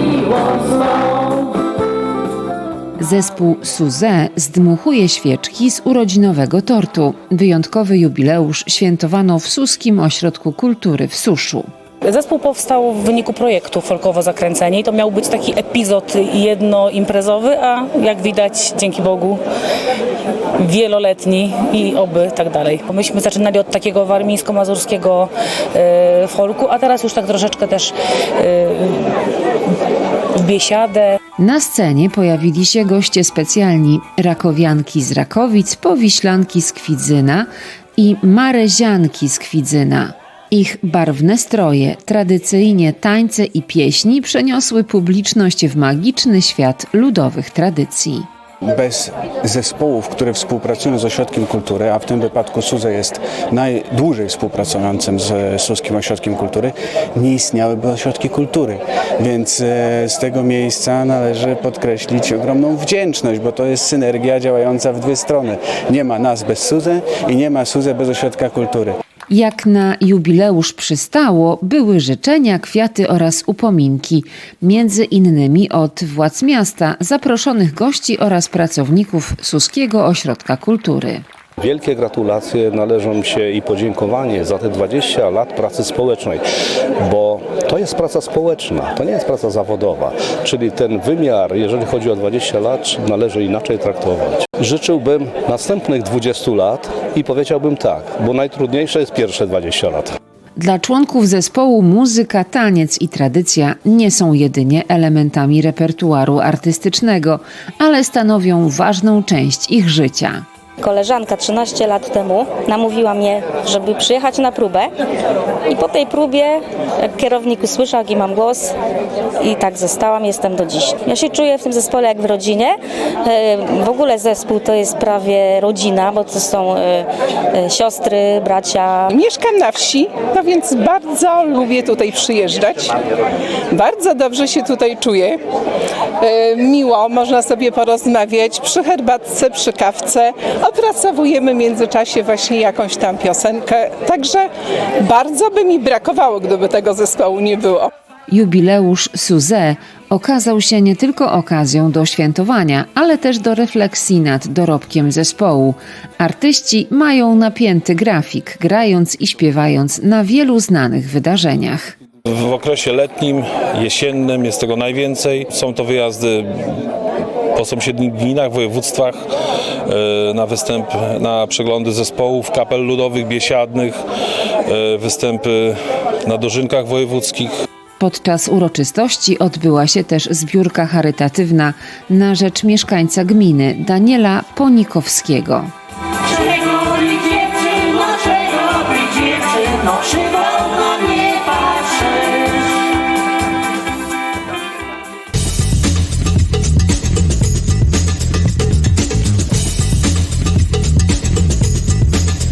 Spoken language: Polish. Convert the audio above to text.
Zespół Suze zdmuchuje świeczki z urodzinowego tortu. Wyjątkowy jubileusz świętowano w Suskim Ośrodku Kultury w Suszu. Zespół powstał w wyniku projektu Folkowo Zakręcenie i to miał być taki epizod jednoimprezowy, a jak widać, dzięki Bogu, wieloletni i oby tak dalej. Myśmy zaczynali od takiego warmińsko-mazurskiego e, folku, a teraz już tak troszeczkę też e, biesiadę. Na scenie pojawili się goście specjalni rakowianki z Rakowic, powiślanki z Kwidzyna i marezianki z Kwidzyna. Ich barwne stroje, tradycyjnie tańce i pieśni przeniosły publiczność w magiczny świat ludowych tradycji. Bez zespołów, które współpracują z Ośrodkiem Kultury, a w tym wypadku SUZE jest najdłużej współpracującym z Suskim Ośrodkiem Kultury, nie istniałyby ośrodki kultury. Więc e, z tego miejsca należy podkreślić ogromną wdzięczność, bo to jest synergia działająca w dwie strony. Nie ma nas bez SUZE i nie ma SUZE bez Ośrodka Kultury. Jak na jubileusz przystało, były życzenia, kwiaty oraz upominki, między innymi od władz miasta, zaproszonych gości oraz pracowników Suskiego Ośrodka Kultury. Wielkie gratulacje należą się i podziękowanie za te 20 lat pracy społecznej, bo to jest praca społeczna, to nie jest praca zawodowa, czyli ten wymiar, jeżeli chodzi o 20 lat, należy inaczej traktować. Życzyłbym następnych 20 lat i powiedziałbym tak, bo najtrudniejsze jest pierwsze 20 lat. Dla członków zespołu muzyka, taniec i tradycja nie są jedynie elementami repertuaru artystycznego, ale stanowią ważną część ich życia. Koleżanka 13 lat temu namówiła mnie, żeby przyjechać na próbę i po tej próbie kierownik usłyszał, jaki mam głos i tak zostałam, jestem do dziś. Ja się czuję w tym zespole jak w rodzinie. E, W ogóle zespół to jest prawie rodzina, bo to są e, e, siostry, bracia, Mieszkam na wsi, no więc bardzo lubię tutaj przyjeżdżać. Bardzo dobrze się tutaj czuję. Miło, można sobie porozmawiać przy herbatce, przy kawce. Opracowujemy w międzyczasie właśnie jakąś tam piosenkę. Także bardzo by mi brakowało, gdyby tego zespołu nie było. Jubileusz Suze okazał się nie tylko okazją do świętowania, ale też do refleksji nad dorobkiem zespołu. Artyści mają napięty grafik, grając i śpiewając na wielu znanych wydarzeniach. W okresie letnim, jesiennym jest tego najwięcej. Są to wyjazdy po sąsiednich gminach, województwach e, na występ, na przeglądy zespołów, kapel ludowych, biesiadnych, e, występy na dożynkach wojewódzkich. Podczas uroczystości odbyła się też zbiórka charytatywna na rzecz mieszkańca gminy Daniela Ponikowskiego.